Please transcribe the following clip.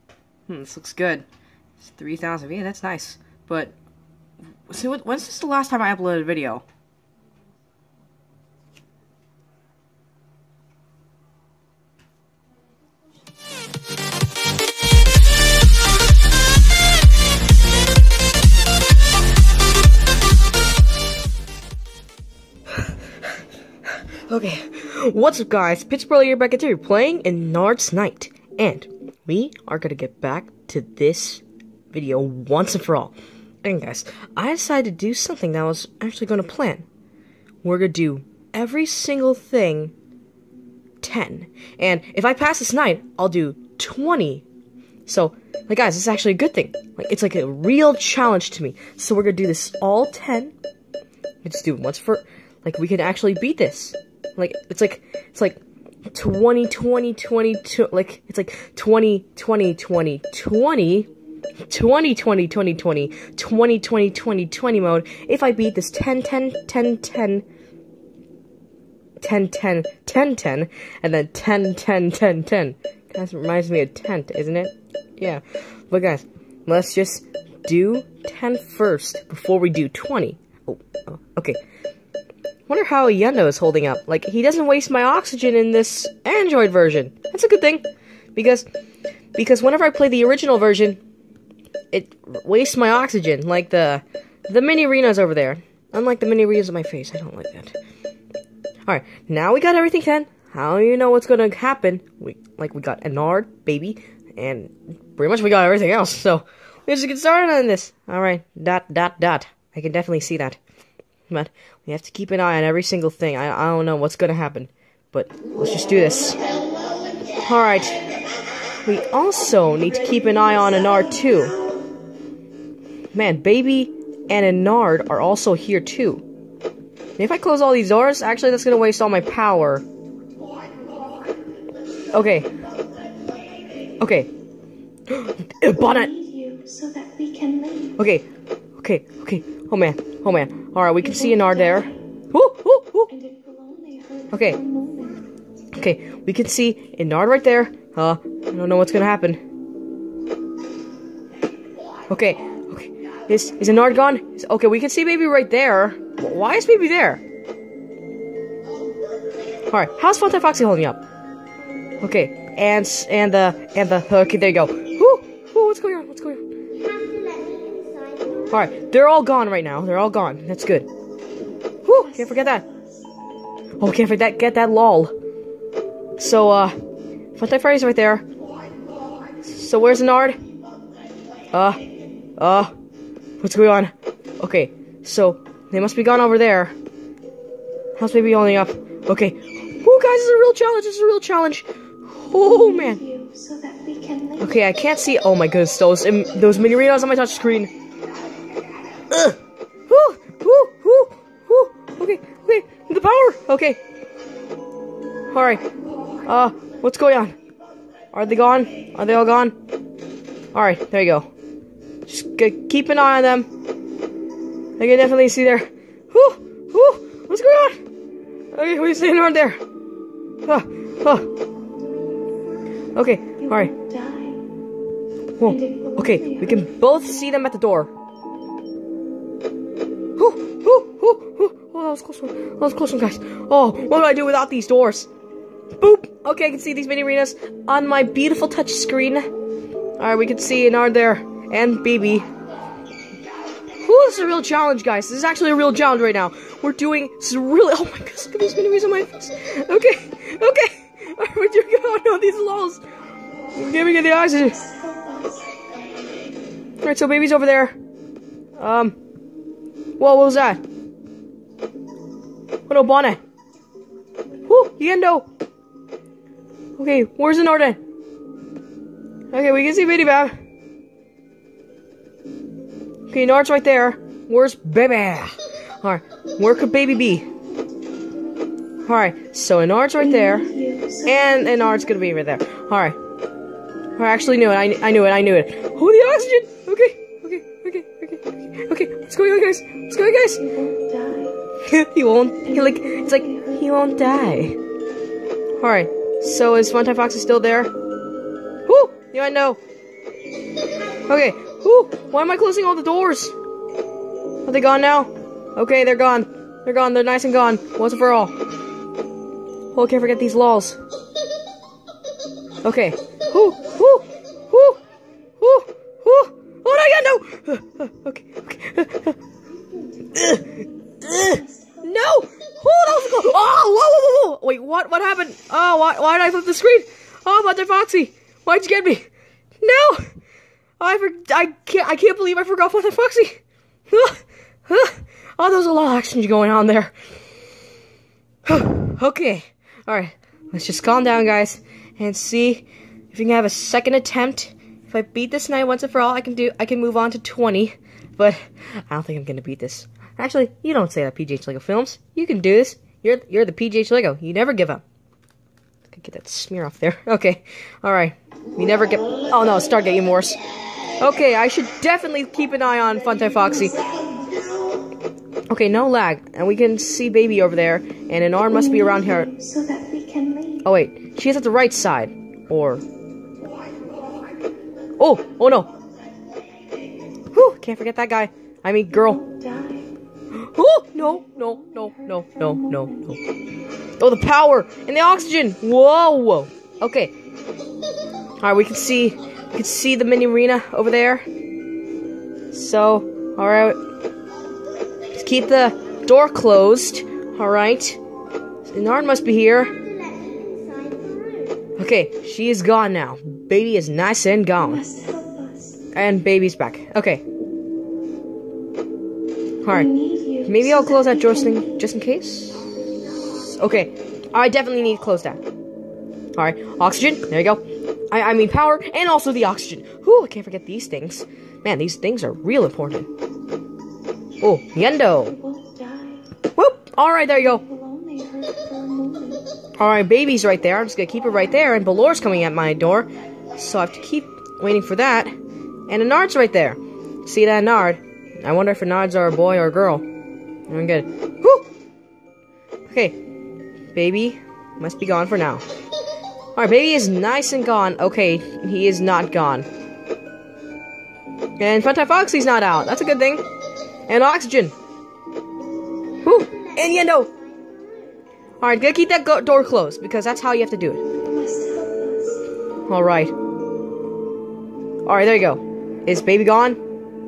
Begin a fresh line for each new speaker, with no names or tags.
Hmm, this looks good. It's 3,000 views, that's nice. But, see, when's this the last time I uploaded a video? Okay, what's up guys? Pittsburgh here back at you playing Ennard's Night. And we are gonna get back to this video once and for all. And guys, I decided to do something that I was actually gonna plan. We're gonna do every single thing 10. And if I pass this night, I'll do 20. So, like guys, it's actually a good thing. Like it's like a real challenge to me. So we're gonna do this all 10. Let's do it once for like we can actually beat this. Like it's like it's like 20 20 20 like it's like 20 20 20 20 20 20 20 20 20 20 20 20 mode if I beat this 10 10 10 10 10 10 10 10 and then 10 10 10 10 That reminds me of tent isn't it yeah but guys let's just do 10 first before we do 20 oh, oh okay Wonder how Yenndo is holding up. Like, he doesn't waste my oxygen in this Android version. That's a good thing. Because, because whenever I play the original version, it wastes my oxygen. Like the, the Minireenas over there. Unlike the Minireenas on my face. I don't like that. Alright, now we got everything done. How do you know what's gonna happen? We, like, we got Ennard, baby, and pretty much we got everything else. So, let's get started on this. Alright, dot, dot, dot. I can definitely see that. But we have to keep an eye on every single thing. I, I don't know what's gonna happen. But let's just do this. Alright. We also need to keep an eye on Ennard too. Man, Baby and Ennard are also here too. And if I close all these doors, actually that's gonna waste all my power. Okay. Okay. Bonnet! Okay. Okay, okay. Oh man, oh man. Alright, we can see Ennard there. Woo. Okay. Okay, we can see Ennard right there. Uh, I don't know what's gonna happen. Okay, okay. Is, is Ennard gone? Is, okay, we can see Baby right there. Why is Baby there? Alright, how's Funtime Foxy holding up? Okay, and, and the, and the, okay, there you go. Alright, they're all gone right now. They're all gone. That's good. Whew, can't forget that. Oh, can't forget that, get that lol. So, uh, Funtime Freddy's right there. So, where's Nard? Uh, uh, what's going on? Okay, so, they must be gone over there. How's baby holding up? Okay. Oh, guys, this is a real challenge. This is a real challenge. Oh, man. Okay, I can't see. Oh, my goodness. Those, um, those mini readouts on my touch screen. Ugh. Whoo, whoo, whoo, whoo. Okay, okay, the power. Okay. All right. Uh, what's going on? Are they gone? Are they all gone? All right, there you go. Just keep an eye on them. I can definitely see there. Whoo, whoo. What's going on? Okay, are you saying around there? Huh, huh. Okay, all right. Whoa. Okay, we can both see them at the door. Was close one. Was close one, guys. Oh, what do I do without these doors? Boop! Okay, I can see these Minireenas on my beautiful touch screen. Alright, we can see Ennard there. And BB. Is a real challenge, guys. This is actually a real challenge right now. We're doing, this is really, oh my gosh, look at these Minireenas on my face. Okay, okay. Alright, we're doing, oh no, these lols. Give me the oxygen. Alright, so baby's over there. Um, whoa, what was that? What bonnet? Woo, Yenndo. Okay, where's the Norton? Okay, we can see Bidybab. Okay, Nard's right there. Where's Baby? Alright, where could Baby be? Alright, so Nard's right there. And Nard's gonna be right there. Alright. I actually knew it. I, I knew it. I knew it. Oh, the oxygen! Okay, okay, okay, okay, okay. Going on, guys? Going on, guys? he won't. He like. It's like he won't die. Alright, so is Funtime Foxy still there? Whoo! Yeah, I know. Okay, whoo! Why am I closing all the doors? Are they gone now? Okay, they're gone. They're gone, they're nice and gone. Once and for all. Oh, can't forget these laws. Okay. Whoo! Why, why did I flip the screen? Oh, Mother Foxy, why'd you get me? No! I for, I can't, I can't believe I forgot Mother Foxy. oh, there's a lot of action going on there. okay, all right. Let's just calm down, guys, and see if we can have a second attempt. If I beat this night once and for all, I can do. I can move on to 20. But I don't think I'm gonna beat this. Actually, you don't say that, PGH Lego Films. You can do this. You're you're the PGH Lego. You never give up. Get that smear off there. Okay. Alright. We never get... Oh no, start getting worse. Okay, I should definitely keep an eye on Funtime Foxy. Okay, no lag. And we can see Baby over there. And Ennard must be around here.
So that we can leave.
Oh wait, she's at the right side. Or... Oh! Oh no! Whew, can't forget that guy. I mean, girl. Oh, no, no, no, no, no, no, no. Oh, the power and the oxygen. Whoa, whoa. Okay. All right, we can see, we can see the Minireena over there. So, all right. Let's keep the door closed. All right. Nard must be here. Okay, she is gone now. Baby is nice and gone.
must help us.
And baby's back. Okay. All right.
We need you.
Maybe I'll close that door thing just in case. Okay, I definitely need to close that. All right, oxygen. There you go. I I mean power and also the oxygen. Whew, I can't forget these things. Man, these things are real important. Oh,
Yenndo.
Whoop. All right, there you go.
We'll only hurt for a moment.
All right, baby's right there. I'm just gonna keep it right there. And Ballora's coming at my door, so I have to keep waiting for that. And a Nard's right there. See that Nard? I wonder if a Nards are a boy or a girl. I'm good. Whew. Okay, baby must be gone for now. All right, baby is nice and gone. Okay, he is not gone. And Funtime Foxy's not out. That's a good thing. And oxygen. Whew. And Yenndo. All right, gotta keep that door closed because that's how you have to do it.
You must help us.
All right. All right, there you go. Is baby gone?